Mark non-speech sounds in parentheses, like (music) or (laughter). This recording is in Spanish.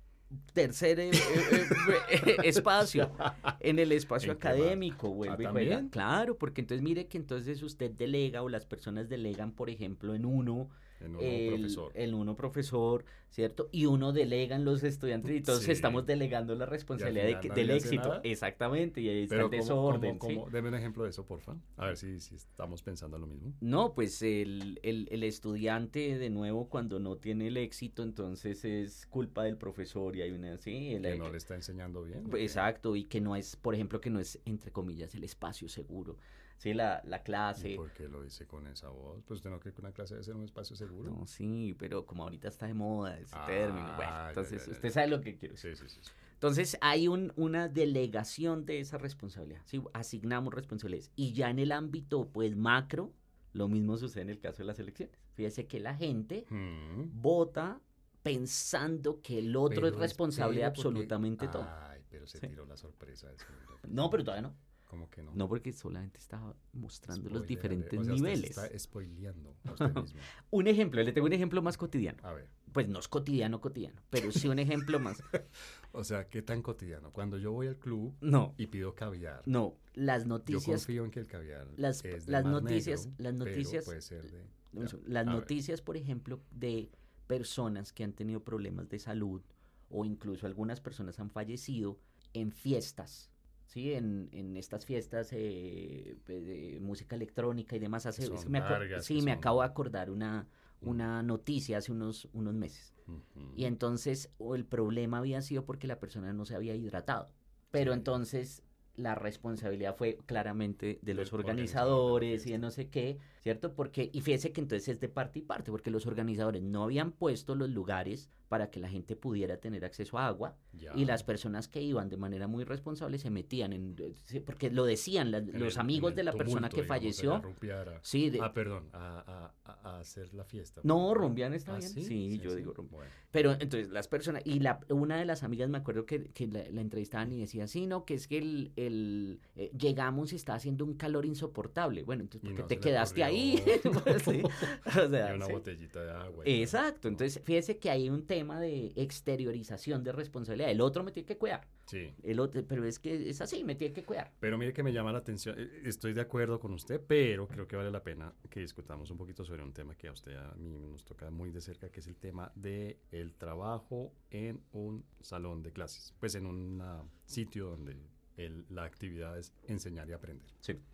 tercer eh, eh, eh, (laughs) espacio, en el espacio ¿En qué más? académico, vuelve Ah, y juega. ¿también? Claro, porque entonces mire que entonces usted delega o las personas delegan, por ejemplo, en uno, En un el, profesor. el uno profesor, ¿cierto? Y uno delega en los estudiantes y entonces Sí. estamos delegando la responsabilidad de final que- nadie del hace éxito. nada. Exactamente, y ahí está el ¿cómo- desorden. cómo- ¿sí? cómo? Deme un ejemplo de eso, porfa. A ver si, si estamos pensando lo mismo. No, pues el, el- el estudiante de nuevo cuando no tiene el éxito, entonces es culpa del profesor y hay una, sí, el- Que no le está enseñando bien. eh, Pues, Exacto, y que no es, por ejemplo, que no es, entre comillas, el espacio seguro, ¿sí? La, la ¿Y clase. por qué lo dice con esa voz? Pues usted no cree que una clase debe ser un espacio seguro. No, sí, pero como ahorita está de moda ese Ah, término, bueno, ya, entonces ya, ya, usted ya. sabe lo que quiero decir. Sí, sí, sí. sí. Entonces hay un, una delegación de esa responsabilidad, ¿sí? Asignamos responsabilidades. Y ya en el ámbito, pues, macro, lo mismo sucede en el caso de las elecciones. Fíjese que la gente Hmm. vota pensando que el otro es responsable de absolutamente todo. todo. Ay, pero se Sí. tiró la sorpresa. de segundo. No, pero todavía no. ¿Cómo que no? No, porque solamente estaba mostrando los Spoileale. diferentes O sea, usted se niveles. Está spoileando a (laughs) usted mismo. Un ejemplo, le tengo un ejemplo más cotidiano. A ver. Pues no es cotidiano, cotidiano, pero sí un ejemplo (laughs) más. O sea, ¿qué tan cotidiano? Cuando yo voy al club No, y pido caviar, no. Las yo noticias, confío en que el caviar las- es de las mar noticias- negro, las pero noticias- puede ser de... un Ya. segundo, las A ver. noticias, por ejemplo, de personas que han tenido problemas de salud o incluso algunas personas han fallecido en fiestas. Sí, en, en estas fiestas eh, de música electrónica y demás. Hace, son es que me aco- largas, sí, que me son- Mm. acabo de acordar una, una noticia hace unos, unos meses. Ujú. Y entonces o el problema había sido porque la persona no se había hidratado. Pero Sí. entonces la responsabilidad fue claramente de Del los organizador de la organizadores y de no sé qué, ¿cierto? Porque, y fíjese que entonces es de parte y parte, porque los organizadores no habían puesto los lugares para que la gente pudiera tener acceso a agua Ya. y las personas que iban de manera muy responsable se metían en, eh, sí, porque lo decían las- En los el- amigos en de el la persona tumulto, que digamos, falleció. allá rumbear a- Sí, de- Ah, perdón, a, a- a- a hacer la fiesta. No, rumbear está Ah, bien. Sí, yo digo rumbear. Bueno, Pero entonces las personas, y la, una de las amigas me acuerdo que, que la, la entrevistaban y decía, sí, no, que es que el, el, eh, llegamos y está haciendo un calor insoportable. Bueno, entonces, Y ¿por qué no te se le quedaste ahí? ocurrió. (laughs) Pues, (laughs) sí, o y sea, una sí. botellita de agua. y tal. Exacto, entonces fíjese que hay un tema de exteriorización de responsabilidad. El otro me tiene que cuidar, Sí. el otro, pero es que es así, me tiene que cuidar. Pero mire que me llama la atención, eh, estoy de acuerdo con usted, pero creo que vale la pena que discutamos un poquito sobre un tema que a usted, a mí nos toca muy de cerca, que es el tema de el trabajo en un salón de clases, pues en un ah, sitio donde el- la actividad es enseñar y aprender. Sí.